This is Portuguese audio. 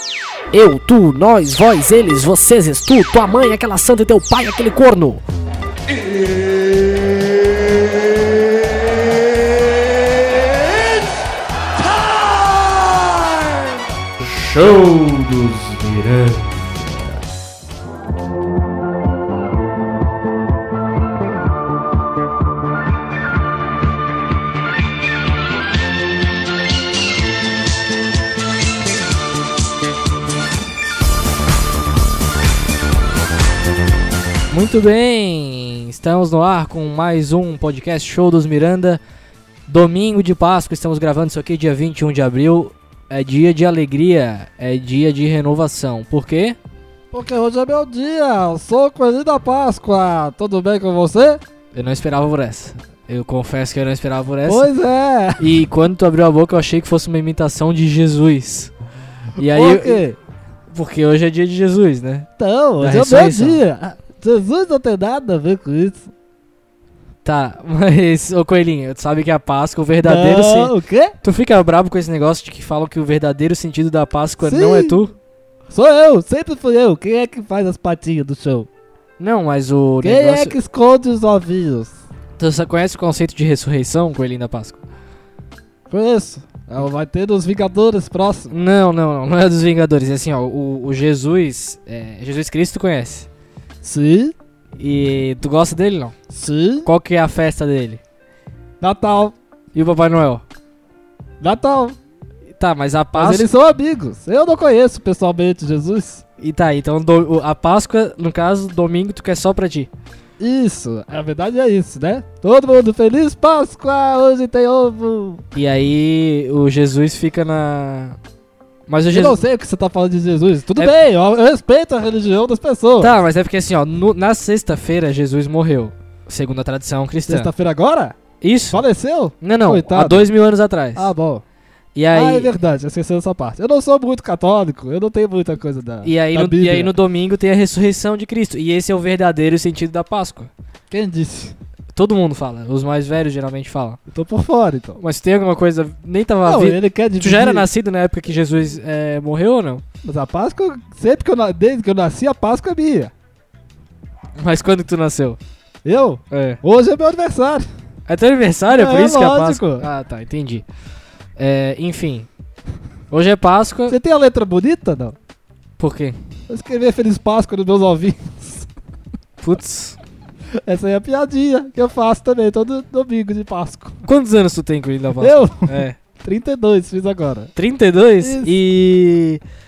Eu, tu, nós, vós, eles, vocês, és tu, tua mãe, aquela santa e teu pai, aquele corno. Show dos Mirantes. Muito bem, estamos no ar com mais um podcast Show dos Miranda. Domingo de Páscoa, estamos gravando isso aqui dia 21 de abril. É dia de alegria, é dia de renovação. Por quê? Porque hoje é meu dia, eu sou o Coelhinho da Páscoa. Tudo bem com você? Eu não esperava por essa. Eu confesso que eu não esperava por essa. Pois é. E quando tu abriu a boca, eu achei que fosse uma imitação de Jesus. E aí, Por quê? porque hoje é dia de Jesus, né? Então, Da hoje é meu ressurreição. dia. Ah, Jesus não tem nada a ver com isso. Tá, mas, ô Coelhinho, tu sabe que a Páscoa, o verdadeiro sen- não, O quê? Tu fica brabo com esse negócio de que falam que o verdadeiro sentido da Páscoa Sim. não é tu? Sou eu, sempre fui eu. Quem é que faz as patinhas do show? Não, mas o Quem negócio. é que esconde os ovinhos? Tu só conhece o conceito de ressurreição, Coelhinho da Páscoa? Conheço. É, Vai ter dos Vingadores próximo. Não, não, não, não é dos Vingadores. É assim, ó, o, o Jesus. é, Jesus Cristo tu conhece. Sim, E tu gosta dele, não? sim. Qual que é a festa dele? Natal, E o Papai Noel? Natal. Tá, mas a Páscoa. Mas eles são amigos. Eu não conheço pessoalmente Jesus. E tá, então do- o- a Páscoa, no caso, domingo, tu quer só pra ti. Isso, a verdade é isso, né? Todo mundo feliz Páscoa, hoje tem ovo. E aí o Jesus fica na. Mas o Eu não Jesus. sei o que você tá falando de Jesus. Tudo É- bem, eu, eu respeito a religião das pessoas. Tá, mas é porque assim, ó, no- na sexta-feira Jesus morreu. Segundo a tradição cristã. Sexta-feira agora? Isso? Faleceu? Não, não, há Coitado. dois mil anos atrás. Ah, bom. E Ah, é aí, verdade, esqueci dessa parte. Eu não sou muito católico, eu não tenho muita coisa da. e, aí da no, e Bíblia. aí no domingo tem a ressurreição de Cristo. E esse é o verdadeiro sentido da Páscoa. Quem disse? Todo mundo fala, os mais velhos geralmente falam. Eu tô por fora, então. Mas tem alguma coisa. Nem tava. Não, vi- ele quer Tu dividir. já era nascido na época que Jesus eh, morreu ou não? Mas a Páscoa, sempre que eu, na- desde que eu nasci, a Páscoa é minha. Mas quando que tu nasceu? Eu? É. Hoje é meu aniversário. É teu aniversário, é por É, isso que é lógico. Páscoa. Ah, tá, entendi. É, enfim. Hoje é Páscoa. Você tem a letra bonita, não? Por quê? Vou escrever Feliz Páscoa nos meus ovinhos. Putz. Essa aí é a piadinha que eu faço também, todo domingo de Páscoa. Quantos anos tu tem, Coelho da Páscoa? Eu, É. 32, fiz agora. 32? Isso. E.